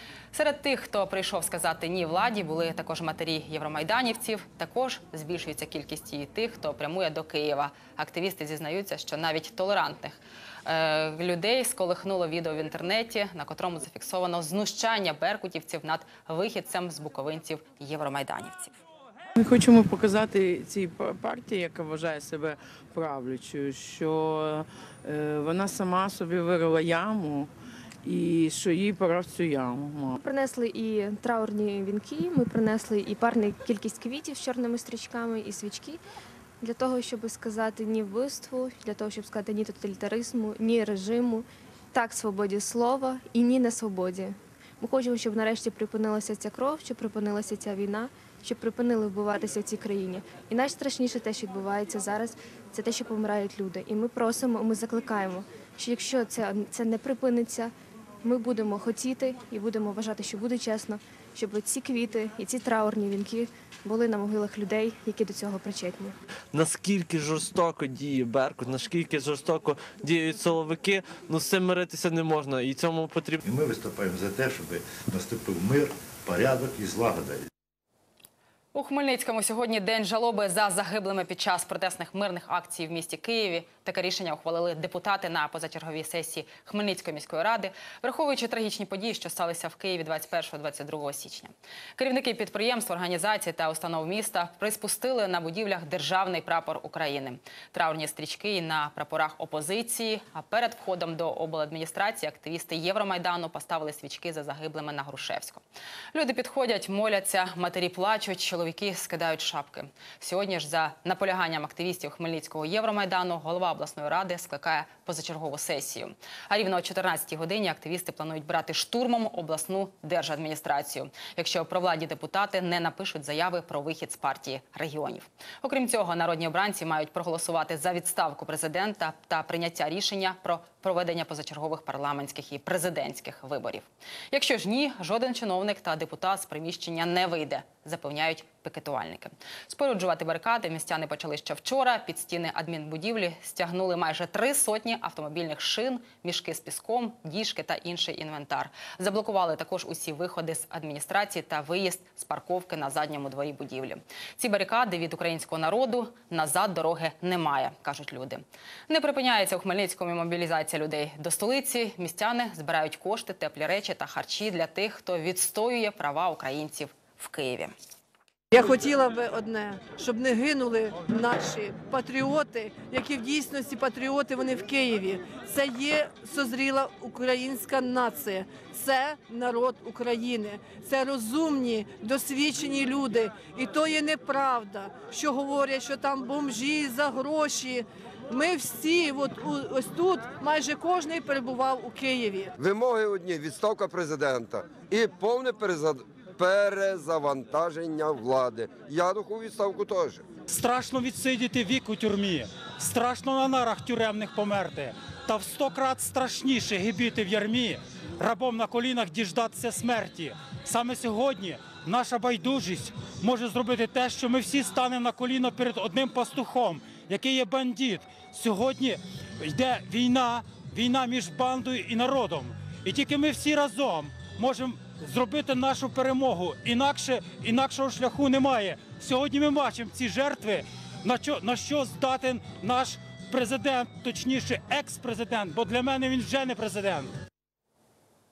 Серед тих, хто прийшов сказати ні владі, були також матері євромайданівців. Також збільшується кількість і тих, хто прямує до Києва. Активісти зізнаються, що навіть толерантних е, людей сколихнуло відео в інтернеті, на котрому зафіксовано знущання беркутівців над вихідцем з буковинців євромайданівців. Ми хочемо показати цій па- партії, яка вважає себе правлячою, що е, вона сама собі вирила яму і що їй пора в цю яму. Принесли і траурні вінки, ми принесли і парну кількість квітів з чорними стрічками, і свічки для того, щоб сказати ні вбивству, для того, щоб сказати ні тоталітаризму, ні режиму, так свободі слова і ні на свободі. Ми хочемо, щоб нарешті припинилася ця кров, щоб припинилася ця війна, щоб припинили вбиватися в цій країні. І найстрашніше те, що відбувається зараз, це те, що помирають люди. І ми просимо, ми закликаємо, що якщо це, це не припиниться, ми будемо хотіти і будемо вважати, що буде чесно, щоб ці квіти і ці траурні вінки були на могилах людей, які до цього причетні. наскільки жорстоко діє Беркут, наскільки жорстоко діють силовики, ну з цим миритися не можна. І цьому потрібно. І ми виступаємо за те, щоб наступив мир, порядок і злагода. У Хмельницькому сьогодні день жалоби за загиблими під час протестних мирних акцій в місті Києві. Таке рішення ухвалили депутати на позачерговій сесії Хмельницької міської ради, враховуючи трагічні події, що сталися в Києві 21-22 січня. Керівники підприємств, організацій та установ міста приспустили на будівлях державний прапор України, траурні стрічки на прапорах опозиції. А перед входом до обладміністрації активісти Євромайдану поставили свічки за загиблими на Грушевську. Люди підходять, моляться, матері плачуть, чоловіки скидають шапки. Сьогодні ж за наполяганням активістів Хмельницького Євромайдану голова обласної ради скликає позачергову сесію. А рівно о 14 годині активісти планують брати штурмом обласну держадміністрацію, якщо провладні депутати не напишуть заяви про вихід з партії регіонів. Окрім цього, народні обранці мають проголосувати за відставку президента та прийняття рішення про проведення позачергових парламентських і президентських виборів. Якщо ж ні, жоден чиновник та депутат з приміщення не вийде, запевняють пікетувальники. Споруджувати барикади містяни почали ще вчора. Під стіни адмінбудівлі стягнули майже три сотні автомобільних шин, мішки з піском, діжки та інший інвентар. Заблокували також усі виходи з адміністрації та виїзд з парковки на задньому дворі будівлі. Ці барикади від українського народу назад дороги немає, кажуть люди. Не припиняється у Хмельницькому і мобілізація людей до столиці. Містяни збирають кошти, теплі речі та харчі для тих, хто відстоює права українців в Києві. Я хотіла би одне, щоб не гинули наші патріоти, які в дійсності патріоти вони в Києві. Це є созріла українська нація, це народ України, це розумні, досвідчені люди. І то є неправда, що говорять, що там бомжі за гроші. Ми всі, от у- ось тут, майже кожний перебував у Києві. Вимоги одні відставка президента і повне перезавантаження влади. Я духу відставку теж. Страшно відсидіти вік у тюрмі, страшно на нарах тюремних померти, та в сто крат страшніше гибіти в ярмі, рабом на колінах діждатися смерті. Саме сьогодні наша байдужість може зробити те, що ми всі станемо на коліна перед одним пастухом, який є бандит. Сьогодні йде війна, війна між бандою і народом. І тільки ми всі разом можемо зробити нашу перемогу. Інакше інакшого шляху немає. Сьогодні ми бачимо ці жертви, на що, на що здатен наш президент, точніше, екс-президент, бо для мене він вже не президент.